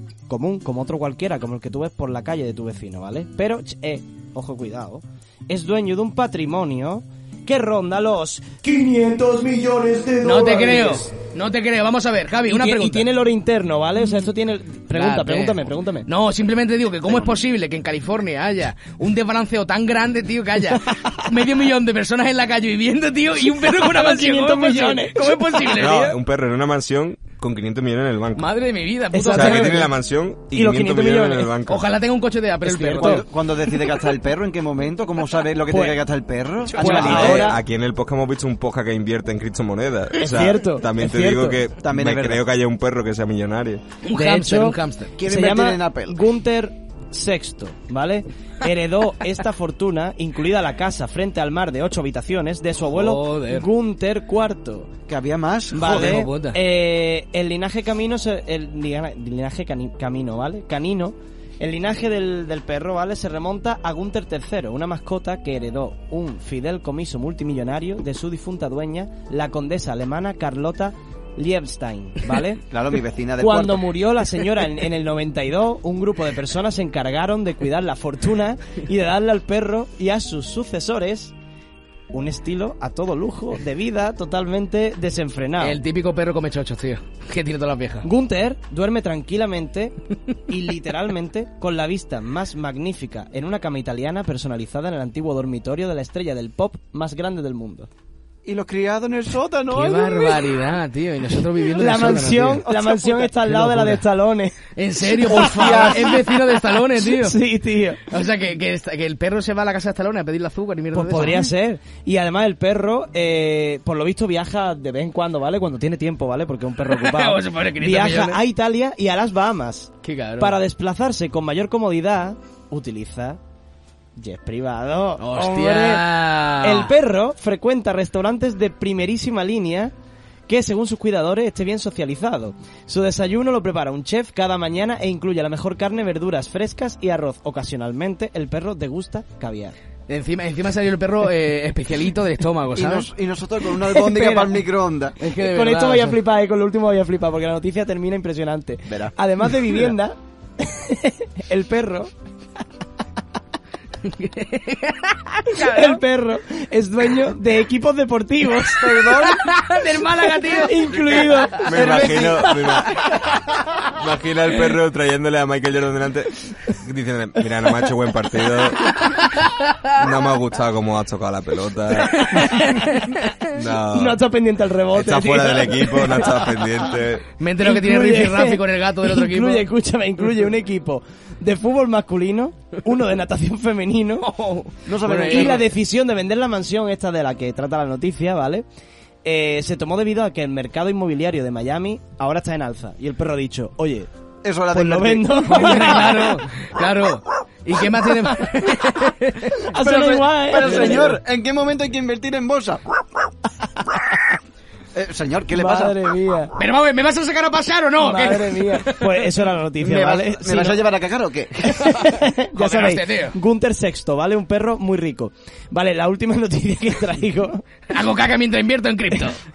común, como otro cualquiera, como el que tú ves por la calle de tu vecino, ¿vale? Pero, ch, eh, ojo cuidado, es dueño de un patrimonio que ronda los 500 millones de No dólares. te creo, no te creo. Vamos a ver, Javi, Y, una tie- y pregunta. tiene el oro interno, ¿vale? O sea, esto tiene... el- Pregunta, Date. pregúntame, pregúntame. No, simplemente digo que cómo es posible que en California haya un desbalanceo tan grande, tío, que haya medio millón de personas en la calle viviendo, tío, y un perro con una mansión. ¿Cómo es posible? 500 millones. ¿Cómo es posible, No, tío? un perro en una mansión con 500 millones en el banco. Madre de mi vida, puto. o sea, que Exactamente. tiene la mansión y, Y los 500 millones, 500 en el millones. banco. Ojalá tenga un coche de Apple el perro. ¿Cuándo, cuándo decide gastar el perro? ¿En qué momento? ¿Cómo sabe lo que Pues- tiene que gastar el perro? Pues Animalito. Eh, ahora- aquí en el podcast hemos visto un podcast que invierte en criptomonedas. O Es sea, cierto, También es te digo cierto. que También me es verdad. creo que haya un perro que sea millonario. Un De hámster, hecho, un hámster. Quiero se invertir llama en Apple. Gunther VI, ¿vale? Heredó esta fortuna, incluida la casa frente al mar de ocho habitaciones, de su abuelo Joder. Gunther IV. Que había más. Vale, hijo puta. eh, el linaje camino, se- el lina- linaje cani- camino, ¿vale? Canino. El linaje del, del perro, ¿vale? Se remonta a Gunther III, una mascota que heredó un fidel comiso multimillonario de su difunta dueña, la condesa alemana Carlota Liebstein, ¿vale? Claro, mi vecina del Cuando cuarto. murió la señora en, en el 92, un grupo de personas se encargaron de cuidar la fortuna y de darle al perro y a sus sucesores un estilo a todo lujo de vida totalmente desenfrenado. El típico perro come chochos, tío. Que tiene todas las viejas. Gunther duerme tranquilamente y literalmente con la vista más magnífica en una cama italiana personalizada en el antiguo dormitorio de la estrella del pop más grande del mundo. Y los criados en el sótano. Qué ay, Dios mío. barbaridad, tío. Y nosotros viviendo en La el sótano, mansión, tío. la mansión está al Qué lado de la de locura. Stallone. En serio, por favor. Es vecino de Stallone, tío. Sí, tío. O sea, que, que, esta- que el perro se va a la casa de Stallone a pedirle azúcar y mierda Pues de esa. podría ser. Y además el perro, eh, por lo visto, viaja de vez en cuando, ¿vale? Cuando tiene tiempo, ¿vale? Porque es un perro ocupado. Se pone 500 viaja millones. a Italia y a las Bahamas. Qué cabrón. Para desplazarse con mayor comodidad, utiliza jet privado. ¡Hostia! Hombre. El perro frecuenta restaurantes de primerísima línea que, según sus cuidadores, esté bien socializado. Su desayuno lo prepara un chef cada mañana e incluye la mejor carne, verduras frescas y arroz. Ocasionalmente, el perro degusta caviar. Encima, encima salió el perro eh, especialito del estómago, Y, ¿sabes? nos- y nosotros con una albóndiga Espera. para el microondas. Es que de con verdad, esto o voy a sea, flipar, eh, con lo último voy a flipar, porque la noticia termina impresionante. Verá. Además de vivienda, el perro. el perro es dueño de equipos deportivos. Perdón. Del Málaga, tío. Incluido. Me el Betis. imagino, me ima- imagino al perro trayéndole a Michael Jordan delante, diciéndole, mira, no me ha hecho buen partido, no me ha gustado cómo has tocado la pelota, no, Ah, No está pendiente al rebote. está tío. fuera del equipo, no está pendiente. Me entero que tiene Incluye- Riffy Rafi con el gato del otro Incluye, equipo. escúchame, incluye un equipo de fútbol masculino, uno de natación femenino, Oh, No sabemos Bueno, y quién la es. decisión de vender la mansión, esta de la que trata la noticia, ¿vale? Eh, se tomó debido a que el mercado inmobiliario de Miami ahora está en alza. Y el perro ha dicho, oye, Eso era de pues lo invertir. vendo. claro, claro. ¿Y qué más tiene? Ha Pero, sonado se- igual, ¿eh? pero, señor, ¿en qué momento hay que invertir en bolsa? Eh, señor, ¿qué le pasa? Madre mía. Pero vamos, a ver, ¿me vas a sacar a pasar o no? ¿Qué? Madre mía. Pues eso era la noticia, ¿Me, vas, ¿vale? me Si vas no- a llevar a cagar o qué? ya Joder, sabéis, hostia, tío. Gunter Sexto, ¿vale? Un perro muy rico. Vale, la última noticia que traigo Hago caca mientras invierto en cripto.